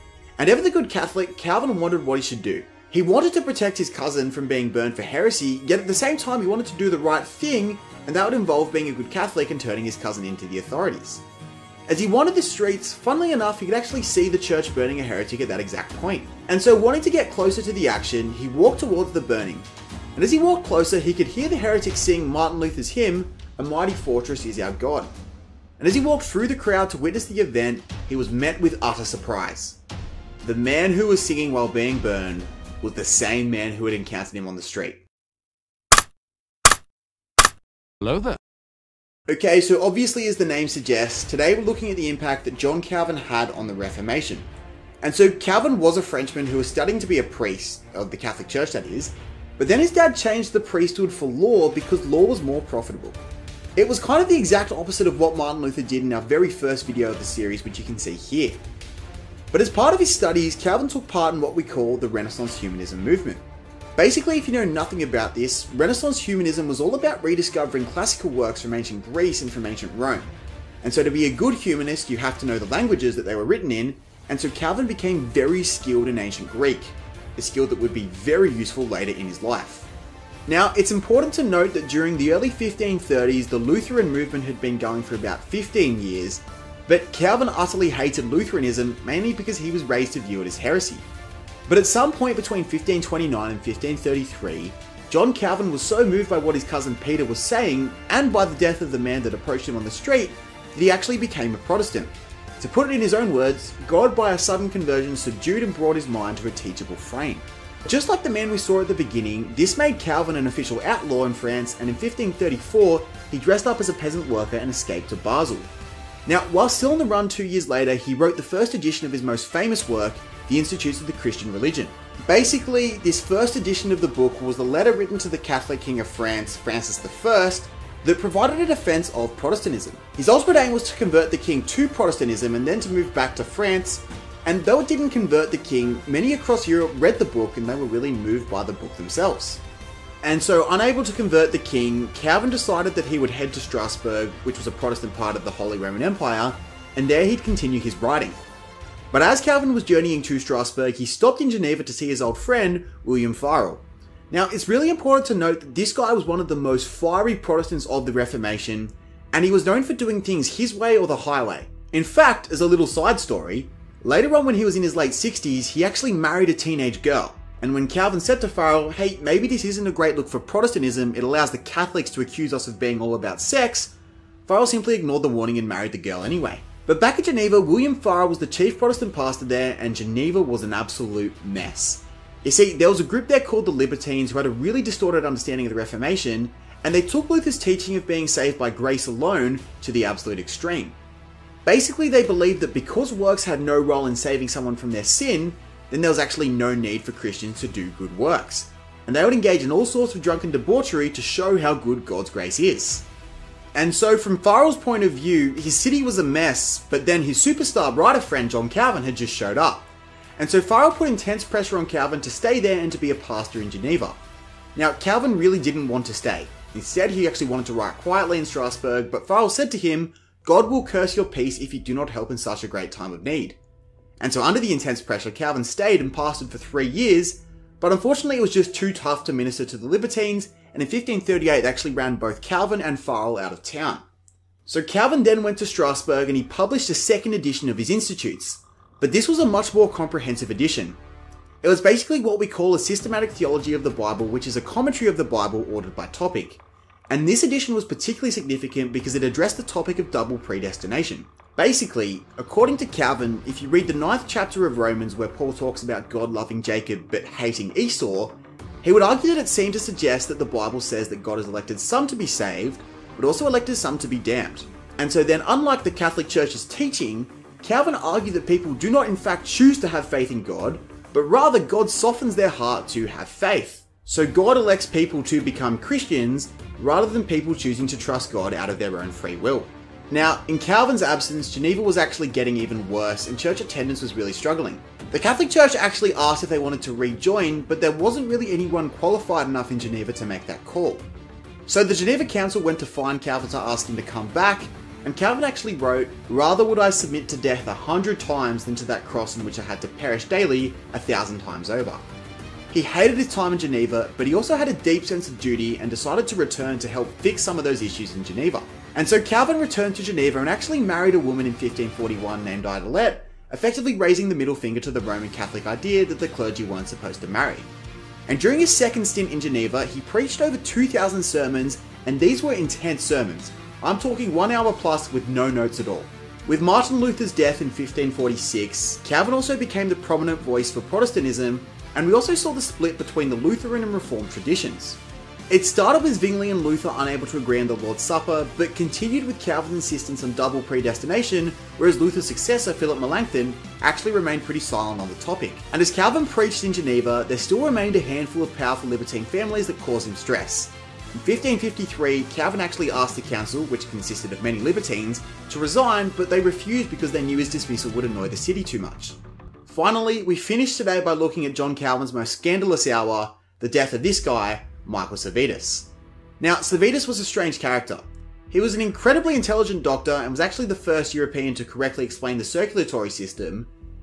And ever the good Catholic, Calvin wondered what he should do. He wanted to protect his cousin from being burned for heresy, yet at the same time he wanted to do the right thing, and that would involve being a good Catholic and turning his cousin into the authorities. As he wandered the streets, funnily enough, he could actually see the church burning a heretic at that exact point. And so, wanting to get closer to the action, he walked towards the burning. And as he walked closer, he could hear the heretic sing Martin Luther's hymn, A Mighty Fortress is Our God. And as he walked through the crowd to witness the event, he was met with utter surprise. The man who was singing while being burned was the same man who had encountered him on the street. Hello there. Okay, so obviously, as the name suggests, today we're looking at the impact that John Calvin had on the Reformation. And so, Calvin was a Frenchman who was studying to be a priest, of the Catholic Church that is, but then his dad changed the priesthood for law because law was more profitable. It was kind of the exact opposite of what Martin Luther did in our very first video of the series, which you can see here. But as part of his studies, Calvin took part in what we call the Renaissance humanism movement. Basically, if you know nothing about this, Renaissance humanism was all about rediscovering classical works from ancient Greece and from ancient Rome. And so to be a good humanist, you have to know the languages that they were written in, and so Calvin became very skilled in ancient Greek, a skill that would be very useful later in his life. Now, it's important to note that during the early 1530s, the Lutheran movement had been going for about 15 years, but Calvin utterly hated Lutheranism mainly because he was raised to view it as heresy. But at some point between 1529 and 1533, John Calvin was so moved by what his cousin Peter was saying, and by the death of the man that approached him on the street, that he actually became a Protestant. To put it in his own words, God by a sudden conversion subdued and brought his mind to a teachable frame. Just like the man we saw at the beginning, this made Calvin an official outlaw in France, and in 1534, he dressed up as a peasant worker and escaped to Basel. Now, while still on the run two years later, he wrote the first edition of his most famous work, The Institutes of the Christian Religion. Basically, this first edition of the book was a letter written to the Catholic King of France, Francis I, that provided a defense of Protestantism. His ultimate aim was to convert the king to Protestantism and then to move back to France. And though it didn't convert the king, many across Europe read the book and they were really moved by the book themselves. And so, unable to convert the king, Calvin decided that he would head to Strasbourg, which was a Protestant part of the Holy Roman Empire, and there he'd continue his writing. But as Calvin was journeying to Strasbourg, he stopped in Geneva to see his old friend, William Farel. Now, it's really important to note that this guy was one of the most fiery Protestants of the Reformation, and he was known for doing things his way or the highway. In fact, as a little side story, later on when he was in his late 60s, he actually married a teenage girl. And when Calvin said to Farel, hey, maybe this isn't a great look for Protestantism, it allows the Catholics to accuse us of being all about sex, Farel simply ignored the warning and married the girl anyway. But back at Geneva, William Farel was the chief Protestant pastor there, and Geneva was an absolute mess. You see, there was a group there called the Libertines who had a really distorted understanding of the Reformation, and they took Luther's teaching of being saved by grace alone to the absolute extreme. Basically, they believed that because works had no role in saving someone from their sin, then there was actually no need for Christians to do good works. And they would engage in all sorts of drunken debauchery to show how good God's grace is. And so, from Farel's point of view, his city was a mess, but then his superstar writer friend John Calvin had just showed up. And so Farel put intense pressure on Calvin to stay there and to be a pastor in Geneva. Now, Calvin really didn't want to stay. Instead, he actually wanted to write quietly in Strasbourg, but Farel said to him, God will curse your peace if you do not help in such a great time of need. And so, under the intense pressure, Calvin stayed and pastored for three years, but unfortunately, it was just too tough to minister to the Libertines, and in 1538 they actually ran both Calvin and Farel out of town. So, Calvin then went to Strasbourg and he published a second edition of his Institutes, but this was a much more comprehensive edition. It was basically what we call a systematic theology of the Bible, which is a commentary of the Bible ordered by topic. And this edition was particularly significant because it addressed the topic of double predestination. Basically, according to Calvin, if you read the ninth chapter of Romans where Paul talks about God loving Jacob but hating Esau, he would argue that it seemed to suggest that the Bible says that God has elected some to be saved, but also elected some to be damned. And so then, unlike the Catholic Church's teaching, Calvin argued that people do not in fact choose to have faith in God, but rather God softens their heart to have faith. So God elects people to become Christians rather than people choosing to trust God out of their own free will. Now, in Calvin's absence, Geneva was actually getting even worse and church attendance was really struggling. The Catholic Church actually asked if they wanted to rejoin, but there wasn't really anyone qualified enough in Geneva to make that call. So the Geneva Council went to find Calvin to ask him to come back, and Calvin actually wrote, Rather would I submit to death a hundred times than to that cross in which I had to perish daily a thousand times over. He hated his time in Geneva, but he also had a deep sense of duty and decided to return to help fix some of those issues in Geneva. And so Calvin returned to Geneva and actually married a woman in 1541 named Idelette, effectively raising the middle finger to the Roman Catholic idea that the clergy weren't supposed to marry. And during his second stint in Geneva, he preached over 2,000 sermons, and these were intense sermons. I'm talking one hour plus with no notes at all. With Martin Luther's death in 1546, Calvin also became the prominent voice for Protestantism and we also saw the split between the Lutheran and Reformed traditions. It started with Zwingli and Luther unable to agree on the Lord's Supper, but continued with Calvin's insistence on double predestination, whereas Luther's successor, Philip Melanchthon, actually remained pretty silent on the topic. And as Calvin preached in Geneva, there still remained a handful of powerful libertine families that caused him stress. In 1553, Calvin actually asked the council, which consisted of many libertines, to resign, but they refused because they knew his dismissal would annoy the city too much. Finally, we finish today by looking at John Calvin's most scandalous hour, the death of this guy, Michael Servetus. Now, Servetus was a strange character. He was an incredibly intelligent doctor and was actually the first European to correctly explain the circulatory system,